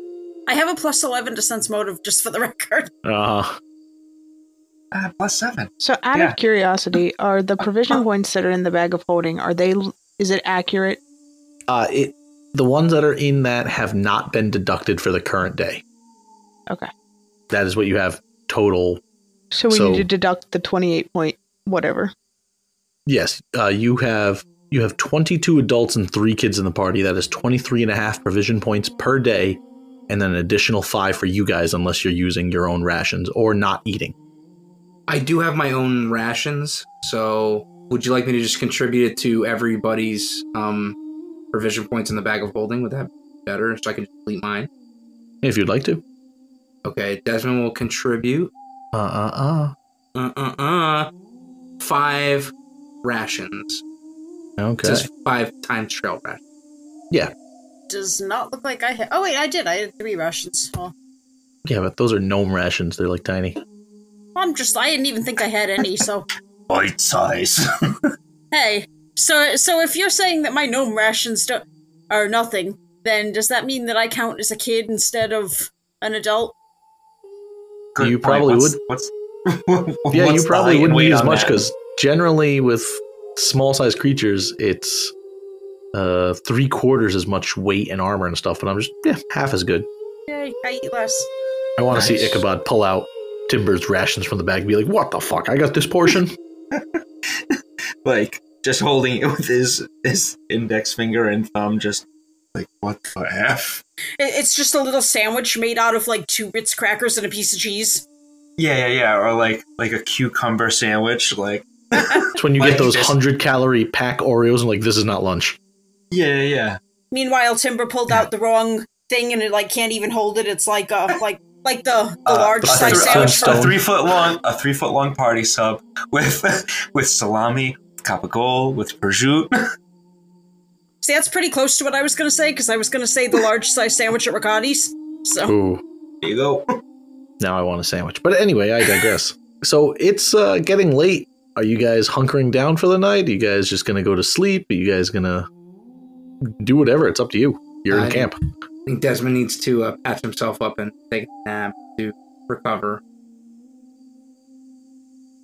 I have a plus 11 to sense motive, just for the record. Uh, Ah, plus seven. So, out Yeah. of curiosity, are the provision points that are in the bag of holding are they? Is it accurate? Uh, it the ones that are in that have not been deducted for the current day. Okay. That is what you have total. So we So- need to deduct the twenty-eight point whatever. Yes, uh, you have you have 22 adults and 3 kids in the party. That is 23 and a half provision points per day and then an additional 5 for you guys unless you're using your own rations or not eating. I do have my own rations, so would you like me to just contribute it to everybody's um, provision points in the bag of holding? Would that be better? So I can delete mine. If you'd like to. Okay, Desmond will contribute. Uh uh uh. Uh uh uh. Five rations. Okay. Just five times trail rations. Does not look like I had. Oh wait, I did. I had three rations. Oh, yeah, but those are gnome rations. They're like tiny. I'm just. I didn't even think I had any. So Bite size. hey, so so if you're saying that my gnome rations don't are nothing, then does that mean that I count as a kid instead of an adult? You point. probably What's- would- What's, Yeah, what's you the probably height and wouldn't weight need as on much that? because generally with small sized creatures, it's uh, three quarters as much weight and armor and stuff. But I'm just yeah, half as good. Yay, I eat less. I want to see Nice. Ichabod pull out Timber's rations from the bag and be like, "What the fuck? I got this portion." like just holding it with his his index finger and thumb, just like what the f? It- It's just a little sandwich made out of like two Ritz crackers and a piece of cheese. Yeah, yeah, yeah. Or like like a cucumber sandwich, like It's when you Like get those this. hundred calorie pack Oreos and like, "This is not lunch." yeah, yeah, yeah. Meanwhile, Timber pulled out the wrong thing and it like can't even hold it. It's like uh like like the, the Uh, large a size thr- a sandwich. Flintstone. for- A three foot long, a three foot long party sub with with salami, capagol, with prosciutto. See, that's pretty close to what I was gonna say because I was gonna say the large size sandwich at Riccati's. Oh. So Ooh, There you go. now I want a sandwich. But anyway, I digress. so it's uh, getting late. Are you guys hunkering down for the night? Are you guys just gonna go to sleep? Are you guys gonna do whatever? It's up to you. You're in I- camp. I think Desmond needs to uh, patch himself up and take a nap to recover.